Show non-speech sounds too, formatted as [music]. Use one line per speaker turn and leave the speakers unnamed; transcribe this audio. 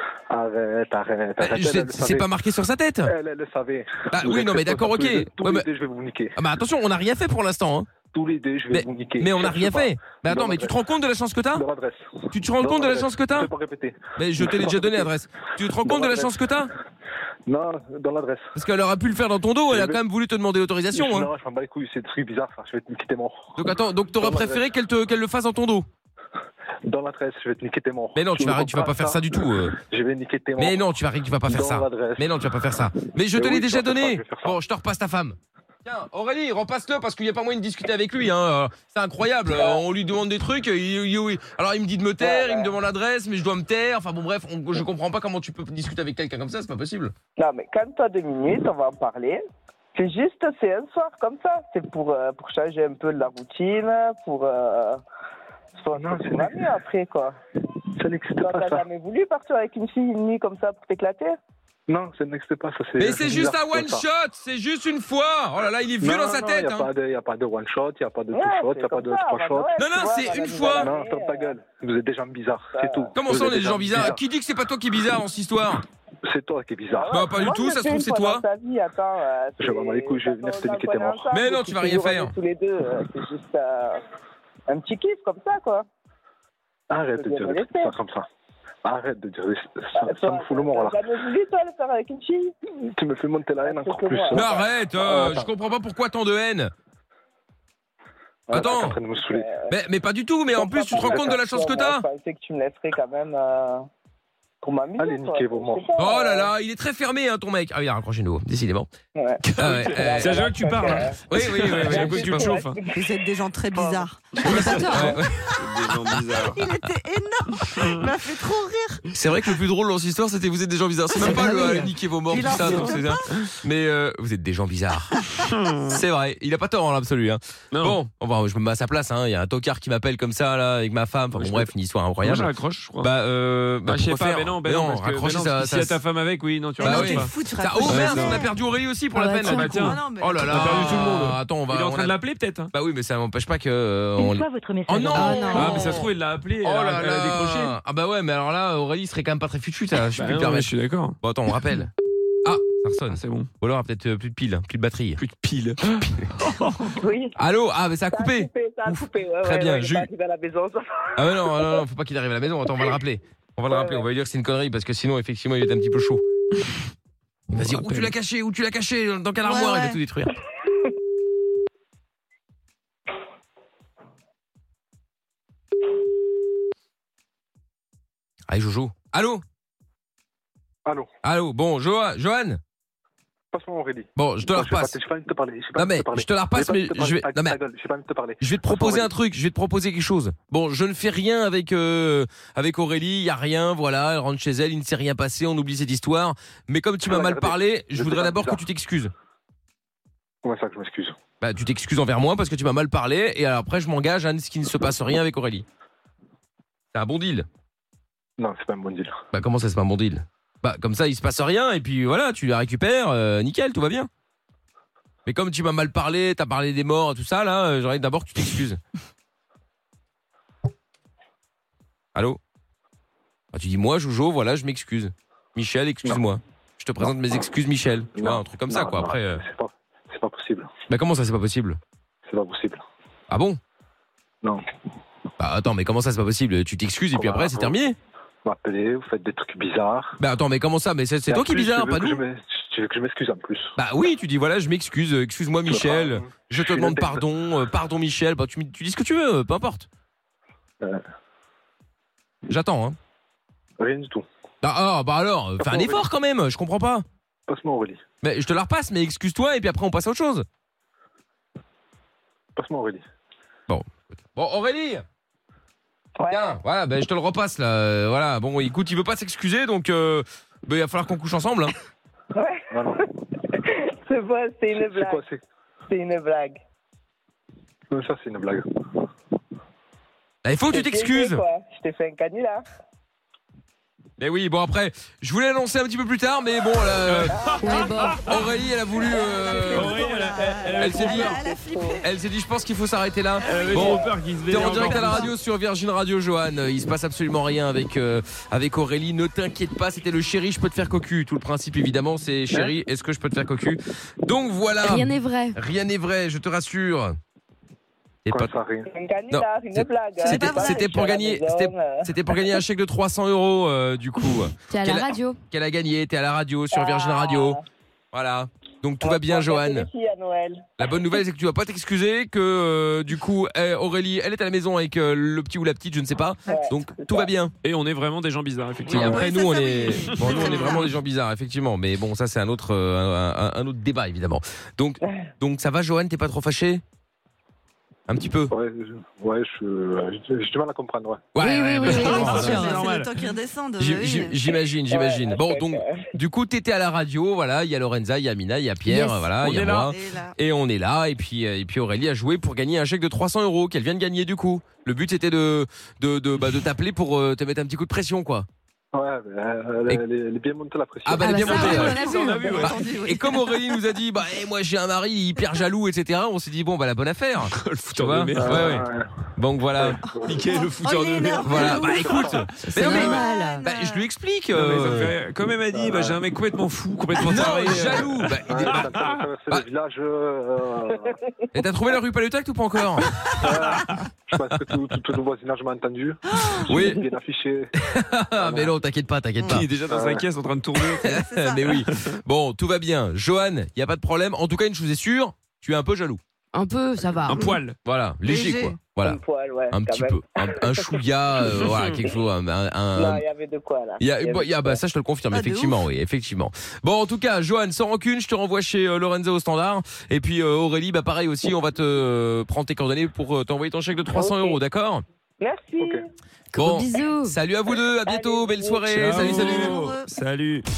Arrête, arrête,
Euh,
arrête.
je-
elle, elle le
C'est
savait.
pas marqué sur sa tête.
Elle, elle le savait.
Bah
Vous
oui,
êtes
non, mais
faits
d'accord,
pour
ok.
ça. Tous les deux- tous
Ouais,
les
mais,
deux, je vais vous niquer.
ah, bah, attention, on n'a rien fait pour l'instant. hein.
Tous les deux, je vais vous niquer.
Mais on n'a rien
Cherche
fait. hein. Mais attends,
Dans
mais tu te rends compte de la chance que t'as
pas. Dans l'adresse.
Tu te rends
Dans
compte de la
l'adresse.
chance que
Je
t'as
peux pas répéter.
Mais je te l'ai déjà donné l'adresse. Tu te rends
Dans
compte de la
l'adresse.
chance que t'as
Non, dans l'adresse.
Parce qu'elle aurait pu le faire dans ton dos. Elle a
Je-
quand même voulu te demander l'autorisation. hein.
Non, je m'en bats les couilles. C'est des trucs bizarres. ça. Je vais te niquer tes morts.
Donc attends, donc t'aurais
Dans l'adresse.
préféré qu'elle te- qu'elle le fasse dans ton dos
Dans l'adresse, je vais te niquer tes morts.
Mais non, tu
me
vas arrêter, tu vas
rends
pas faire ça du tout. euh.
Je vais niquer tes morts.
Mais non, tu vas tu vas pas faire
Dans
ça.
l'adresse.
Mais non, tu vas pas faire ça. Mais je
Mais
te l'ai
oui,
déjà
je vais faire ça,
donné.
je vais faire ça.
Bon, je te repasse ta femme. Tiens, Aurélie, repasse-le parce qu'il n'y a pas moyen de discuter avec lui. Hein. Euh, C'est incroyable. Euh, On lui demande des trucs. euh, il- il- il- Alors il me dit de me taire,
Ouais,
il me
ouais.
demande l'adresse, mais je dois me taire. Enfin bon, bref, on- je comprends pas comment tu peux discuter avec quelqu'un comme ça. C'est pas possible.
Non, mais calme-toi deux minutes, on va en parler. C'est juste, c'est un soir comme ça. C'est pour, euh, pour changer un peu de la routine, pour. Euh, pour
Non, c'est-
pour la mieux après, quoi.
Ça n'existe
Toi,
pas
t'as
ça.
jamais voulu partir avec une fille une nuit comme ça pour t'éclater
Non, ça n'existe pas ça.
Mais c'est juste un
bizarre,
one
ça.
shot. C'est juste une fois. Oh là là, il est vieux dans sa tête.
Il n'y a,
hein.
pas de- y a pas de one shot, il n'y a pas de two
Ouais,
shot, il
c'est
n'y a pas de
comme ça,
trois
bah, euh,
shot.
ouais,
Non,
tu
non,
vois,
c'est
dans la
une
nouvelle
fois.
année,
Non, ferme ta gueule. Vous êtes des gens bizarres,
Ça-
c'est tout.
Comment
Vous
ça, on
êtes
est des
des
gens bizarres Qui dit que c'est pas toi qui est bizarre dans cette histoire
C'est toi qui es
Ah
bizarre.
Bah, pas du
Moi,
tout,
je
ça se
fais
trouve,
une
c'est
fois
toi.
dans ta vie, attends, euh,
Je
c'est-
vais m'en les couilles, je vais venir
t'attends
te niquer tes
la
morts.
fois
Mais non,
où
tu vas rien
toujours
faire.
aller Tous les deux, euh, c'est juste euh, un petit kiff comme ça, quoi.
Arrête de
Je vais
dire
me
des
laisser.
trucs ça comme ça. Arrête de dire des ça,
Toi,
ça me fout le mort là.
T'as jamais voulu, toi, le faire avec une fille
Tu me fais monter la haine
Ah,
encore
c'est
plus.
moi.
Mais
hein.
arrête. euh, je comprends pas pourquoi tant de haine.
Ouais,
attends.
Ah, t'es en train de me saouler.
Euh,
Mais, mais pas du tout. Mais en plus, tu te rends compte de la chance que t'as.
Je pensais que tu me laisserais quand même euh, pour m'amuser.
Allez,
quoi.
niquez vos morts.
Je sais pas,
Oh là
euh,
là, il est très fermé, hein, ton mec. Ah oui, il a raccroché de nouveau, décidément.
ouais.
Ah ouais, euh,
C'est à Joël que tu parles. hein.
oui, oui, oui.
C'est à Joël que tu le chauffes. hein.
Vous êtes des gens très
Bon.
bizarres.
Ouais, ouais.
Il était énorme. Il m'a fait trop rire.
C'est vrai que le plus drôle dans cette histoire, c'était vous êtes des gens bizarres. C'est même
C'est
pas le
vrai.
euh, niquez vos morts,
Il
tout
a
ça.
raison.
donc c'est ça. Mais euh, vous êtes des gens bizarres. C'est vrai, il a pas tort en l'absolu. Hein.
Non.
Bon, enfin, je me mets à sa place. hein. Il y a un tocard qui m'appelle comme ça, là, avec ma femme. Enfin, bon,
Je
bref, une histoire
Moi, je
incroyable.
raccroche, je crois.
Bah, euh, bah,
Bah, je sais
pourquoi
pas,
faire
mais non, non, bah
Mais
non,
non,
parce que
raccrocher,
bah non,
ça-
parce que
ça-
s'il y a ta femme avec, oui, non, tu
Bah
non,
raccroches
oui.
t'es
pas.
fou, tu
Ça-
raccroches
oh
pas.
merde, on a perdu Aurélie aussi pour
Ah
la
bah
peine.
tiens.
bah tiens.
Ah non, mais-
Oh là
On
là.
a perdu tout le monde.
Attends, on va.
Il est en
on
train
a-
de l'appeler peut-être. hein.
Bah oui, mais ça m'empêche pas que. [laughs] euh, on-
votre
Oh
message
non,
Ah non.
Ah, mais ça se trouve, il l'a appelé, elle
Oh là
a elle a décroché.
là Ah bah ouais, mais alors là, Aurélie serait quand même pas très futue, ça. Je peux
Bah non,
le
mais
permettre.
je suis d'accord.
Bon, attends, on rappelle. Ah, ça
Ah,
ressonne.
c'est bon.
Ou alors, peut-être euh, plus de piles, plus de batterie.
Plus de
[laughs]
piles. Ah,
Oui.
Allô Ah, mais ça a
Ça a
coupé
Ça a
Ouf.
coupé. Ouais,
Très
ouais,
bien,
ouais, il est
Jules.
pas arrivé à la maison. ça.
Ah mais non, non, non, faut pas qu'il arrive à la maison. Attends, on va le rappeler. On va le
Ouais,
rappeler,
ouais.
on va lui dire que c'est une connerie parce que sinon, effectivement, il est un petit peu chaud. [laughs] Vas-y,
On
où tu
rappelle.
l'as caché Où tu l'as caché Dans quelle
Ouais,
armoire Il va
ouais.
tout détruire. Allez, Jojo. Allô
Allô
Allô Bon, Johan Johan
Passe-moi Aurélie.
Bon, je te la
Moi,
repasse.
Je sais pas envie de te parler. Je sais pas
Non
envie de
mais,
te parler.
je te la repasse, mais je vais... Non mais,
Je sais pas envie de te parler.
Je vais te proposer
Aurélie.
un truc, je vais te proposer quelque chose. Bon, je ne fais rien avec euh, avec Aurélie, il y a rien, voilà, elle rentre chez elle, il ne s'est rien passé, on oublie cette histoire. Mais comme tu
Je
m'as
vais
mal
regarder.
parlé, je
Ah, Je
voudrais
sais pas,
d'abord que
bizarre.
tu t'excuses.
Comment ça que je m'excuse
Bah, tu t'excuses envers moi parce que tu m'as mal parlé et alors après je m'engage à ce qu'il ne se passe rien avec Aurélie. C'est un bon deal.
Non, c'est pas un bon deal.
Bah comment ça c'est pas un bon deal Bah comme ça il se passe rien et puis voilà, tu la récupères, euh, nickel, tout va bien. Mais comme tu m'as mal parlé, t'as parlé des morts, tout ça là, euh, j'aurais d'abord que tu t'excuses. Allô Ah, Tu dis moi Jojo, voilà, je m'excuse. Michel, excuse-moi. Je te présente mes excuses Michel. Tu
Non.
vois, un truc comme ça
Non,
quoi.
non,
Après euh,
C'est pas, c'est pas possible.
Bah comment ça c'est pas possible
C'est pas possible.
Ah bon
Non.
Bah attends, mais comment ça c'est pas possible Tu t'excuses et puis
Bah,
après c'est
non.
terminé
Vous m'appelez, vous faites des trucs bizarres.
Bah attends, mais comment ça Mais c'est c'est
Et en
toi qui es
plus,
bizarre,
tu veux
pas
que
nous
je me- Tu veux que je m'excuse en plus
Bah oui, tu dis voilà, je m'excuse, euh, excuse-moi Michel, je te
suis
demande
une tête.
pardon, euh, pardon Michel, bah, tu, me- tu dis ce que tu veux, euh, peu importe.
Ouais.
J'attends, hein.
Rien du tout.
Ah, ah, bah alors, euh, fais un
D'accord,
effort quand même, je comprends pas.
Passe-moi Aurélie.
Mais je te la repasse, mais excuse-toi et puis après on passe à autre chose.
Passe-moi Aurélie.
Bon, Aurélie
Ouais.
Tiens, voilà, bah, je te le repasse là, euh, voilà. Bon, écoute, il veut pas s'excuser donc euh, bah, il va falloir qu'on couche ensemble. hein.
Ah non.
C'est vrai, c'est une
C'est c'est
blague.
quoi c'est...
C'est une blague.
Non, ça, c'est une blague.
Bah, il faut que tu
J'ai bien fait,
t'excuses.
quoi. Je t'ai fait un canular.
Mais oui, bon après, je voulais l'annoncer un petit peu plus tard, mais bon, là, euh,
Ouais, bon.
Aurélie, elle a voulu. euh,
Aurélie, elle a- elle- elle a-
Elle s'est Oh. dit,
Elle a- elle a flippé.
elle s'est dit, je pense qu'il faut s'arrêter là.
Elle avait
Bon,
trop peur qu'il se
T'es en
démerde
direct
encore
à la
plus.
radio sur Virgin Radio, Johan. Euh, Il se passe absolument rien avec euh, avec Aurélie. Ne t'inquiète pas, c'était le chéri, je peux te faire cocu. Tout le principe, évidemment, c'est chéri, est-ce que je peux te faire cocu Donc voilà.
Rien n'est vrai.
Rien n'est vrai, je te rassure. Et
Quoi,
pas-
ça, rien.
Un canular, une
c'est-
blague. hein.
c'était-
C'est pas vrai,
c'était
je
pour
suis à la
gagner-
maison,
c'était-
euh.
C'était pour gagner un chèque de 300 euros, euh, du coup,
T'es à
Quelle-
la radio.
qu'elle a gagné. T'es à la radio sur Virgin Radio.
Ah.
Voilà. Donc tout
Ah, On
va bien,
pouvoir
Johan.
gâter les filles à Noël.
La bonne nouvelle, c'est que tu vas pas t'excuser, que euh, du coup, eh, Aurélie, elle est à la maison avec euh, le petit ou la petite, je ne sais pas.
Ouais.
Donc tout va bien.
Et on est vraiment des gens bizarres,
Et
effectivement.
après,
Oui,
nous,
ça,
on
ça,
est,
oui.
[laughs] bon, nous, on est vraiment des gens bizarres, effectivement. Mais bon, ça, c'est un autre, euh, un, un- un autre débat, évidemment. Donc, donc ça va, Johan, t'es pas trop fâché Un petit peu.
Ouais, je- ouais je, euh, j'ai j'ai du mal à comprendre. Ouais.
Ouais,
Oui, oui,
ouais,
oui,
bah, je [laughs]
oui,
comprends,
bien
ouais.
sûr.
C'est
normal.
le temps qu'ils redescendent.
J'im-
oui.
j'im- J'imagine, j'imagine.
Ouais,
Bon,
ouais,
donc,
ouais.
du coup, t'étais à la radio, voilà. Il y a Lorenza, il y a Mina, il y a Pierre,
Yes.
voilà,
On
il y a
est là.
moi.
Et là.
Et on est là, et puis, euh, et puis Aurélie a joué pour gagner un chèque de 300 euros qu'elle vient de gagner du coup. Le but c'était de, de, de, bah, de t'appeler pour euh, te mettre un petit coup de pression quoi.
Ouais, mais, euh,
Et-
elle, est- elle est bien montée la pression.
Ah bah, elle est bien
Ah bah ça,
montée.
oui,
ouais.
on l'a vu.
On l'a
Bah,
Entendu,
[laughs]
oui.
Et comme Aurélie nous a dit, bah eh, moi j'ai un mari hyper jaloux, etc. On s'est dit bon bah la bonne affaire.
[laughs] Le
Tu
fouteur
vois
de
ouais,
merde.
ouais. Bah, Donc voilà. [laughs]
Mickey, le fouteur
Oh, il est
de merde.
énervé.
Voilà. Bah écoute. Mais
C'est
non, mais-
normal.
bah, je lui explique.
Non, mais ça me
euh,
fait- Comme elle m'a dit, bah, j'ai un mec complètement fou, complètement
[laughs]
taré.
Non,
euh,
jaloux. Bah, il est-
Ouais, ça me fait traverser
Bah.
le village. euh,
Et t'as trouvé la rue Palutac ou pas
[laughs]
encore
je pense que tout, tout, tout le voisinage m'a entendu.
Oui.
Bien affiché.
Ah, Mais non, t'inquiète pas, t'inquiète pas.
euh, Qui est déjà dans sa caisse en train
[laughs]
de tourner.
C'est ça.
Mais oui. Bon, tout va bien. Johan, il y a pas de problème. En tout cas, une chose est sûre, tu es un peu jaloux.
Un peu, ça va.
Un poil.
Voilà, léger,
Léger.
quoi. Voilà,
Un poil, ouais,
un
quand
petit
même.
peu, un, un chouïa, euh, voilà, quelque chose, un- un- un-
[laughs] Non, il y avait de quoi là.
il y a, bon,
avait
il y a-
de
bah, ça, je te le confirme,
Ah, de
effectivement, oui, effectivement. Bon, en tout cas, Johan, sans rancune, je te renvoie chez euh, Lorenzo au standard. Et puis euh, Aurélie, bah pareil aussi, on va te euh, prendre tes coordonnées pour euh, t'envoyer ton chèque de 300
Ok.
euros, d'accord
quoi. Merci.
Ok.
Bon,
Bisous.
salut à vous deux, à bientôt,
Allez,
belle soirée,
Ciao.
salut, salut.
Oh, Salut.